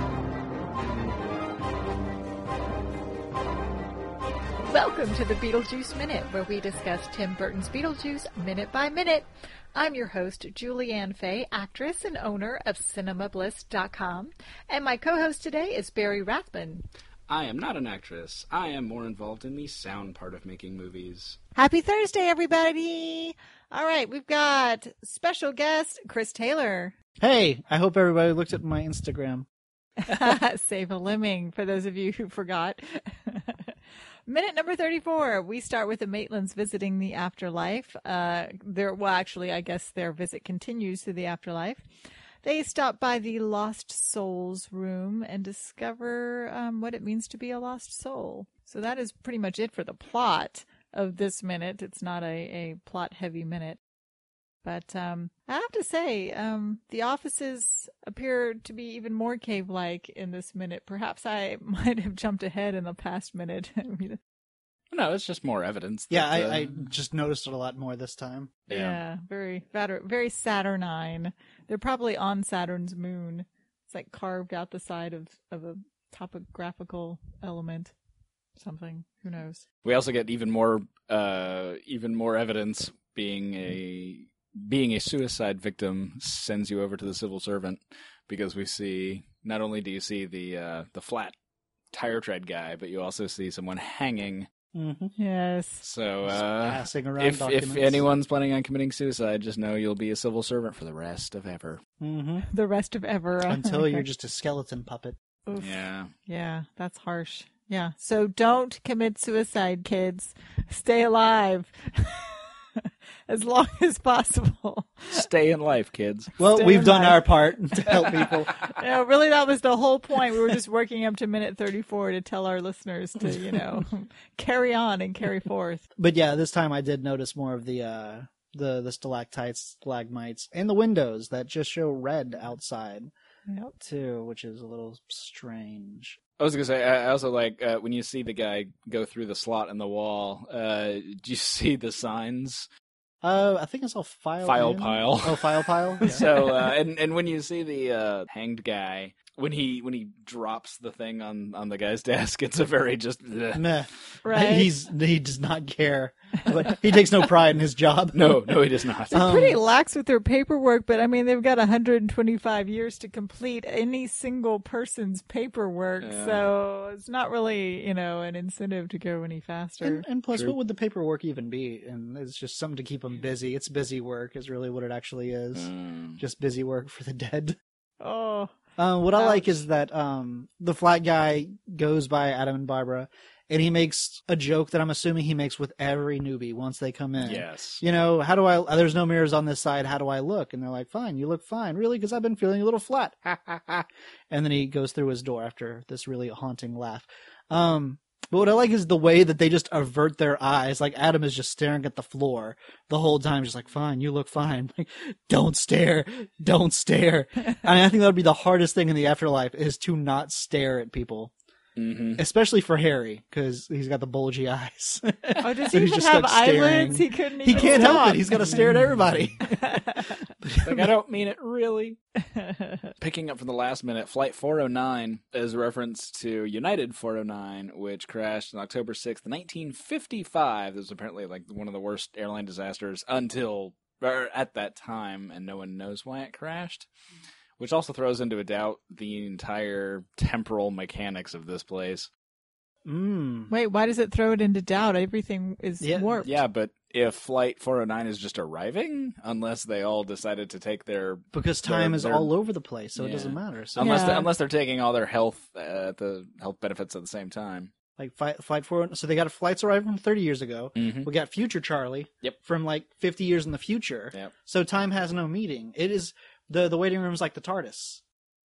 Welcome to the Beetlejuice Minute, where we discuss Tim Burton's Beetlejuice minute by minute. I'm your host, Julianne Fay, actress and owner of CinemaBliss.com, and my co-host today is Barry Rathman. I am not an actress. I am more involved in the sound part of making movies. Happy Thursday, everybody! All right, we've got special guest Chris Taylor. Hey, I hope everybody looked at my Instagram. Save a lemming for those of you who forgot. Minute number 34. We start with the Maitlands visiting the afterlife. Uh, their, well, actually, I guess their visit continues to the afterlife. They stop by the Lost Souls room and discover um, what it means to be a lost soul. So that is pretty much it for the plot of this minute. It's not a, a plot heavy minute. But um, I have to say, um, the offices appear to be even more cave like in this minute. Perhaps I might have jumped ahead in the past minute. I mean, No, it's just more evidence. Yeah, that, uh, I, I just noticed it a lot more this time. Yeah. yeah. very Satur- very Saturnine. They're probably on Saturn's moon. It's like carved out the side of, of a topographical element, something. Who knows? We also get even more, uh, even more evidence being a being a suicide victim sends you over to the civil servant because we see not only do you see the uh, the flat tire tread guy, but you also see someone hanging. Mm-hmm. Yes. So uh, Passing around if documents. if anyone's planning on committing suicide, just know you'll be a civil servant for the rest of ever. hmm The rest of ever. Until you're just a skeleton puppet. Oof. Yeah. Yeah, that's harsh. Yeah. So don't commit suicide, kids. Stay alive as long as possible. Stay in life, kids. Well, Stay we've done alive. our part to help people. Yeah, really, that was the whole point. We were just working up to minute 34 to tell our listeners to, you know, carry on and carry forth. but yeah, this time I did notice more of the uh, the the stalactites, stalagmites, and the windows that just show red outside Yep. too, which is a little strange. I was gonna say, I I also like uh, when you see the guy go through the slot in the wall. Uh, do you see the signs Uh, I think it's all file file in. pile? Oh, file pile. Yeah. so uh, and and when you see the uh, hanged guy when he when he drops the thing on on the guy's desk, it's a very just bleh. Meh. Right. He's he does not care, but he takes no pride in his job. no no he does not. Um, Pretty lax with their paperwork, but I mean, they've got 125 years to complete any single person's paperwork. Yeah. So it's not really, you know, an incentive to go any faster. And, and plus, True. what would the paperwork even be? And it's just something to keep them busy. It's busy work, is really what it actually is. Mm. Just busy work for the dead. oh. Um, what I like Ouch. is that um, the flat guy goes by Adam and Barbara, and he makes a joke that I'm assuming he makes with every newbie once they come in. Yes. You know, how do I? There's no mirrors on this side. How do I look? And they're like, "Fine, you look fine, really, because I've been feeling a little flat." Ha ha ha. And then he goes through his door after this really haunting laugh. Um, but what I like is the way that they just avert their eyes. Like Adam is just staring at the floor the whole time, just like, "Fine, you look fine. Like, don't stare, don't stare." and I think that would be the hardest thing in the afterlife is to not stare at people, hmm especially for Harry because he's got the bulgy eyes. Oh, does So he he's even just have stuck staring. eyelids? He couldn't. he even can't help stop. it. He's got to stare at everybody. Like, I don't mean it really. Picking up from the last minute, Flight 409 is a reference to United 409, which crashed on October 6th, 1955. This was apparently like one of the worst airline disasters until or at that time, and no one knows why it crashed. Which also throws into a doubt the entire temporal mechanics of this place. Mm. Wait, why does it throw it into doubt? Everything is Yeah, warped. Yeah, but if Flight 409 is just arriving, unless they all decided to take their because They're- time is they're- all over the place, so it Yeah. Um, doesn't matter. So unless Yeah. unless they're taking all their health uh, the health benefits at the same time. like flight, flight four, so they got a flights arriving from thirty years ago. We got future Charlie, Yep. from like fifty years in the future. Yep. So time has no meaning. It is the the waiting room is like the TARDIS.